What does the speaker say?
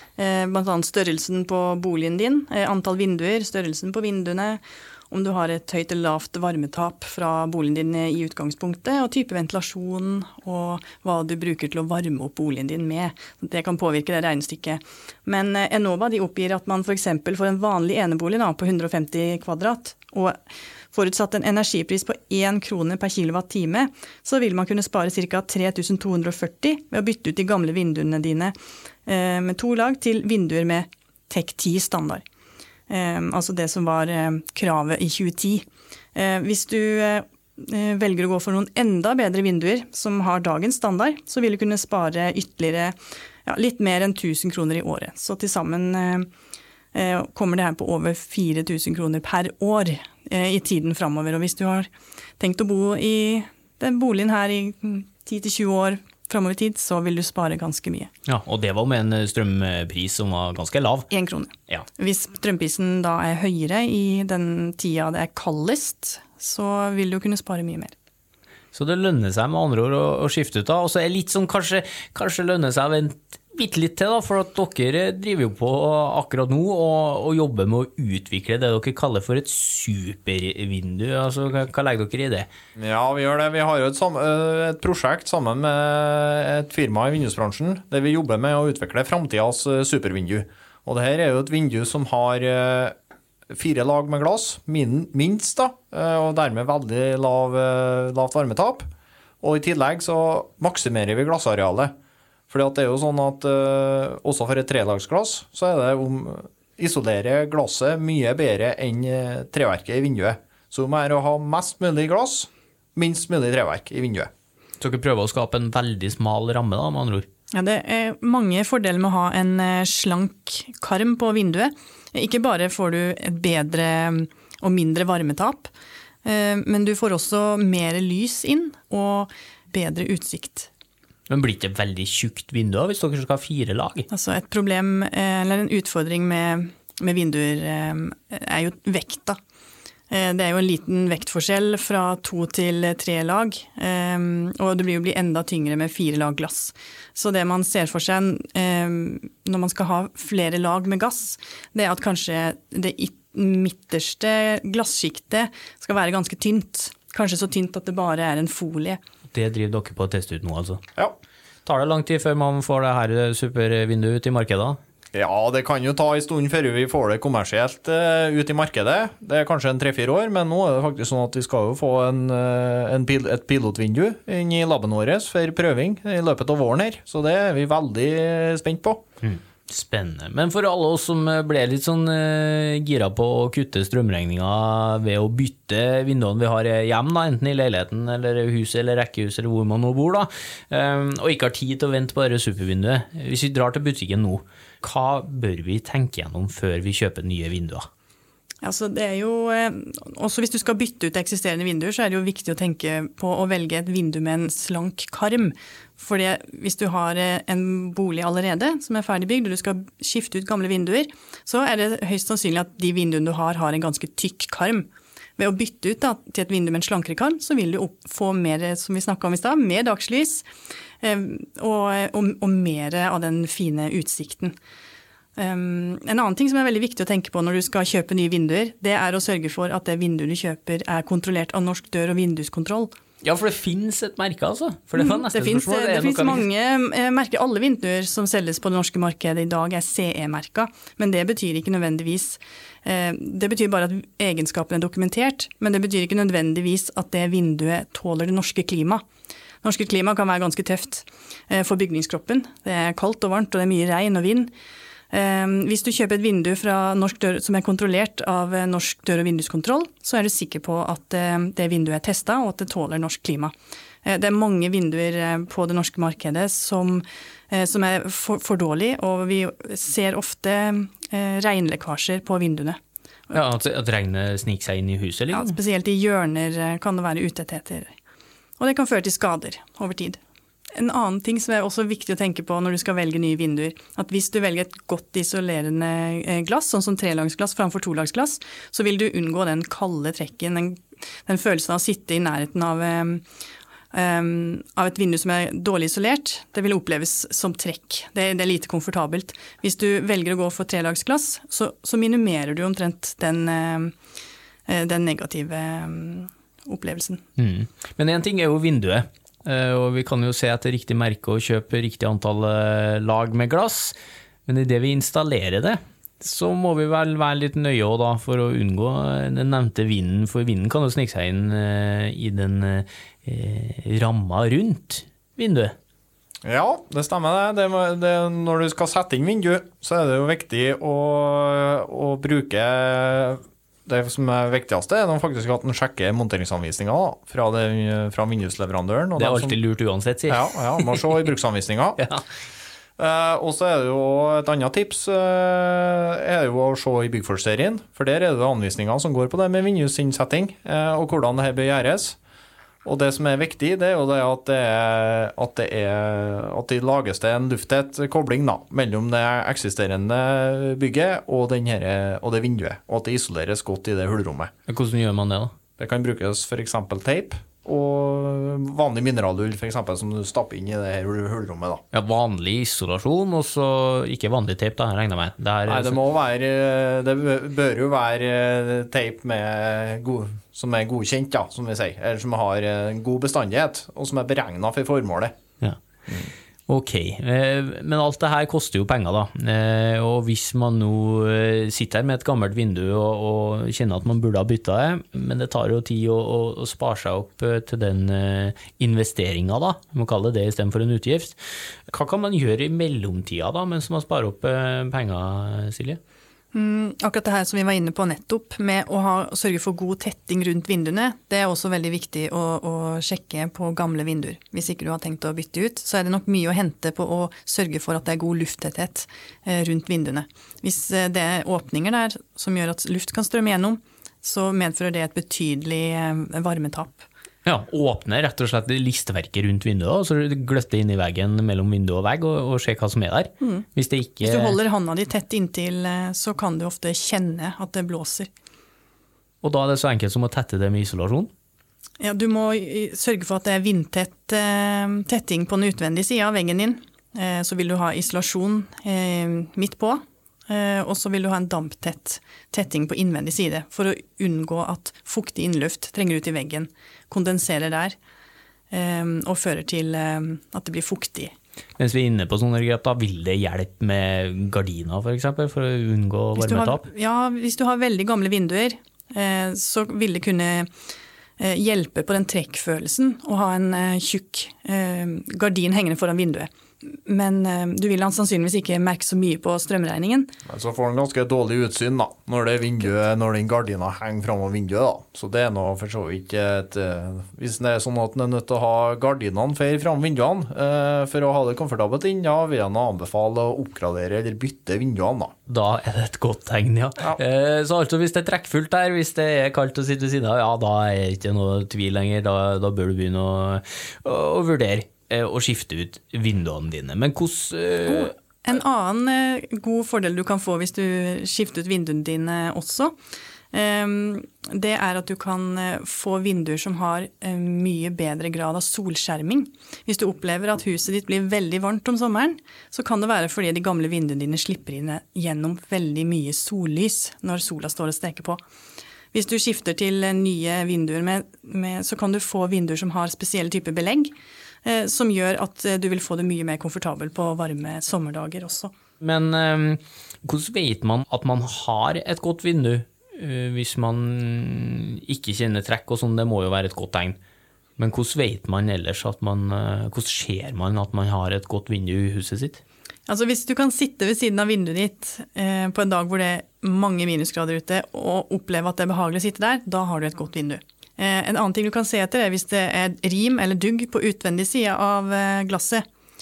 Eh, annet størrelsen på boligen din, eh, antall vinduer, størrelsen på vinduene, om du har et høyt eller lavt varmetap fra boligen din i utgangspunktet, og type ventilasjon, og hva du bruker til å varme opp boligen din med. Det kan påvirke det regnestykket. Men eh, Enova de oppgir at man f.eks. for en vanlig enebolig da, på 150 kvadrat, og forutsatt en energipris på 1 krone per kilowattime, så vil man kunne spare ca. 3240 ved å bytte ut de gamle vinduene dine eh, med to lag til vinduer med TEK10 standard. Eh, altså det som var eh, kravet i 2010. Eh, hvis du eh, eh, velger å gå for noen enda bedre vinduer som har dagens standard, så vil du kunne spare ytterligere ja, litt mer enn 1000 kroner i året. Så til sammen eh, eh, kommer det her på over 4000 kroner per år eh, i tiden framover. Og hvis du har tenkt å bo i den boligen her i mm, 10-20 år framover i tid, så vil du spare ganske mye. Ja, og det var med en strømpris som var ganske lav. Én krone. Ja. Hvis strømprisen da er høyere i den tida det er kaldest, så vil du kunne spare mye mer. Så det lønner seg med andre ord å, å skifte ut. da, Og så er det litt som kanskje, kanskje lønner seg å vente bitte litt til, da, for at dere driver jo på akkurat nå og, og jobber med å utvikle det dere kaller for et supervindu. Altså, hva, legger dere i det? Ja, vi gjør det. Vi har jo et, øh, et prosjekt sammen med et firma i vindusbransjen der vi jobber med å utvikle framtidas øh, supervindu. Og det her er jo et vindu som har øh, fire lag med glass, minst, da, og dermed veldig lav, lavt varmetap. Og i tillegg så maksimerer vi glassarealet. Fordi at det er jo sånn at uh, også for et trelagsglass så er det om isolere glasset mye bedre enn øh, treverket i vinduet. Så om er å ha mest mulig glass, minst mulig treverk i vinduet. Så dere prøver å skape en veldig smal ramme, da, med andre ord. Ja, det er mange fordeler med å ha en eh, slank karm på vinduet. Ikke bare får du et bedre og mindre varmetap, eh, men du får også mer lys inn og bedre utsikt. Men blir det veldig tjukt vindu hvis dere skal ha fire lag? Altså et problem, eh, eller en utfordring med, med vinduer, eh, er jo vekta. Eh, Det er jo en liten vektforskjell fra to til tre lag, og det blir jo bli enda tyngre med fire lag glass. Så det man ser for seg når man skal ha flere lag med gass, det er at kanskje det midterste glassjiktet skal være ganske tynt. Kanskje så tynt at det bare er en folie. Det driver dere på å teste ut nå, altså. Ja. Tar det lang tid før man får det her supervinduet ut i markedet? Ja, det kan jo ta en stund før vi får det kommersielt uh, ut i markedet. Det er kanskje en tre-fire år, men nå er det faktisk sånn at vi skal jo få en, eh, en pil, et pilotvindu inn i laben vår for prøving i løpet av våren her. Så det er vi veldig spent på. Spennende. Men for alle oss som ble litt sånn uh, gira på å kutte strømregninga ved å bytte vinduene vi har hjem, da, enten i leiligheten eller huset eller rekkehuset eller hvor man nå bor, da, um, og ikke har tid til å vente på dette supervinduet, hvis vi drar til butikken nå, hva bør vi tenke gjennom før vi kjøper nye vinduer? Altså det er jo, eh, også hvis du skal bytte ut eksisterende vinduer, så er det jo viktig å tenke på å velge et vindu med en slank karm. For hvis du har eh, en bolig allerede som er ferdigbygd, og du skal skifte ut gamle vinduer, så er det høyst sannsynlig at de vinduene du har, har en ganske tykk karm. Ved å bytte ut da, til et vindu med en slankere karm, så vil du få mer, som vi om i sted, mer dagslys eh, og, og, og mer av den fine utsikten. Um, en annen ting som er veldig viktig å tenke på når du skal kjøpe nye vinduer, det er å sørge for at det vinduet du kjøper er kontrollert av Norsk dør- og vinduskontroll. Ja, for det finnes et merke, altså. For det var neste Mm, Det finnes, spørsmål. det Er finnes mange eh, merker. Alle vinduer som selges på det norske markedet i dag er CE-merka, men det betyr ikke nødvendigvis eh, Det betyr bare at egenskapene er dokumentert, men det betyr ikke nødvendigvis at det vinduet tåler det norske klimaet. Norske klima kan være ganske tøft eh, for bygningskroppen. Det er kaldt og varmt, og det er mye regn og vind. Eh, Hvis du kjøper et vindu fra norsk dør, som er kontrollert av eh, Norsk dør- og vinduskontroll, så er du sikker på at eh, det vinduet er testa, og at det tåler norsk klima. Eh, Det er mange vinduer på det norske markedet som, som er for, for dårlige, og vi ser ofte regnlekkasjer på vinduene. Ja, at, at regnet sniker seg inn i huset, Ja, liksom? spesielt i hjørner kan det være utettheter. Og det kan føre til skader over tid. En annen ting som er også viktig å tenke på når du skal velge nye vinduer, at hvis du velger et godt isolerende eh, glass, sånn som trelagsglass framfor tolagsglass, så vil du unngå den kalde trekken, den, den følelsen av å sitte i nærheten av, um, av et vindu som er dårlig isolert. Det vil oppleves som trekk. Det, det er lite komfortabelt. Hvis du velger å gå for trelagsglass, så, så minimerer du omtrent den, den negative opplevelsen. Mm. Men én ting er jo vinduet, og vi kan jo se etter riktig merke og kjøpe riktig antall eh, lag med glass. Men idet vi installerer det, så må vi vel være litt nøye da, for å unngå eh, den nevnte vinden, for vinden kan jo snike seg inn eh, i den eh, ramma rundt vinduet. Ja, det stemmer det. det, det når du skal sette inn vindu, så er det jo viktig å, å bruke Det som er viktigste, er faktisk at en sjekker monteringsanvisninga fra, fra vindusleverandøren. Det er alltid som- lurt uansett, si. Ja, ja, må se i bruksanvisninga. Ja. Eh, og så er det jo et annet tips eh, er jo å se i Byggforsk-serien, for der er det anvisninger som går på det med vindusinnsetting, eh, og hvordan det her bør gjøres. Og det som er viktig, det er jo det at det, er, at det, er, at det lages det en lufttett kobling da, mellom det eksisterende bygget og, den her, og det vinduet, og at det isoleres godt i det hullrommet. Hvordan gjør man det, da? Det kan brukes f.eks. teip og vanlig mineralull for eksempel, som du stapper inn i det her hull- hullrommet. da. Ja, vanlig isolasjon, og så ikke vanlig teip, da, regner jeg med. Det er, Nei, det må være Det bør jo være eh, teip som er godkjent, ja, som vi sier. Eller som har en god bestandighet, og som er beregna for formålet. Ja. Ok, eh, men alt det her koster jo penger, da. Eh, Og hvis man nå eh, sitter her med et gammelt vindu og, kjenner at man burde ha bytta det, men det tar jo tid å, spare seg opp til den investeringa, da, må kalle det det istedenfor en utgift. Hva kan man gjøre i mellomtida, da, mens man sparer opp penger, Silje? Mm, akkurat det her som vi var inne på nettopp, med å ha, sørge for god tetting rundt vinduene, det er også veldig viktig å, å sjekke på gamle vinduer. Hvis ikke du har tenkt å bytte ut, så er det nok mye å hente på å sørge for at det er god lufttetthet eh, rundt vinduene. Hvis eh, det er åpninger der som gjør at luft kan strømme gjennom, så medfører det et betydelig eh, varmetap. Ja, åpne rett og slett listeverket rundt vinduet, og så gløtte inn i veggen mellom vindu og vegg, og, og se hva som er der. Hvis det ikke Hvis du holder hånda di tett inntil, eh, så kan du ofte kjenne at det blåser. Og da er det så enkelt som å tette det med isolasjon. Ja, du må sørge for at det er vindtett eh, tetting på den utvendige sida av veggen din. Eh, så vil du ha isolasjon midt på, og så vil du ha en damptett tetting på innvendig side for å unngå at fuktig innluft trenger ut i veggen, kondenserer der eh, og fører til eh, at det blir fuktig. Mens vi er inne på sånne grep, da vil det hjelpe med gardiner f.eks., for, eksempel, for å unngå varmetap? ja, hvis du har veldig gamle vinduer, eh, så vil det kunne eh, hjelpe på den trekkfølelsen å ha en eh, tjukk eh, gardin hengende foran vinduet. Men eh, du vil sannsynligvis ikke merke så mye på strømregningen. Men så får en ganske dårlig utsyn da, når, det vinduet, når den gardina henger framover vinduet. da. Så det er nå for så vidt et eh, Hvis det er sånn at en er nødt til å ha gardinene feil fram vinduene eh, for å ha det komfortabelt inn, ja, vil nå anbefale å oppgradere eller bytte vinduene. da. Da er det et godt tegn, ja. Ja. Eh, Så altså hvis det er trekkfullt der, hvis det er kaldt å sitte ved siden av, ja da er det ikke noe tvil lenger. Da, da bør du begynne å, å, å vurdere å skifte ut vinduene dine. Men hvordan eh, En annen eh, god fordel du kan få hvis du skifter ut vinduene dine også, eh, det er at du kan eh, få vinduer som har eh, mye bedre grad av solskjerming. Hvis du opplever at huset ditt blir veldig varmt om sommeren, så kan det være fordi de gamle vinduene dine slipper inn gjennom veldig mye sollys når sola står og steker på. Hvis du skifter til eh, nye vinduer, med, med, så kan du få vinduer som har spesielle typer belegg, eh, som gjør at eh, du vil få det mye mer komfortabelt på varme sommerdager også. Men eh, hvordan vet man at man har et godt vindu, eh, hvis man ikke kjenner trekk og sånn, det må jo være et godt tegn. Men hvordan vet man ellers at man eh, Hvordan ser man at man har et godt vindu i huset sitt? Altså Hvis du kan sitte ved siden av vinduet ditt eh, på en dag hvor det er mange minusgrader ute, og oppleve at det er behagelig å sitte der, da har du et godt vindu. Eh, en annen ting du kan se etter, er hvis det er rim eller dugg på utvendig side av eh, glasset.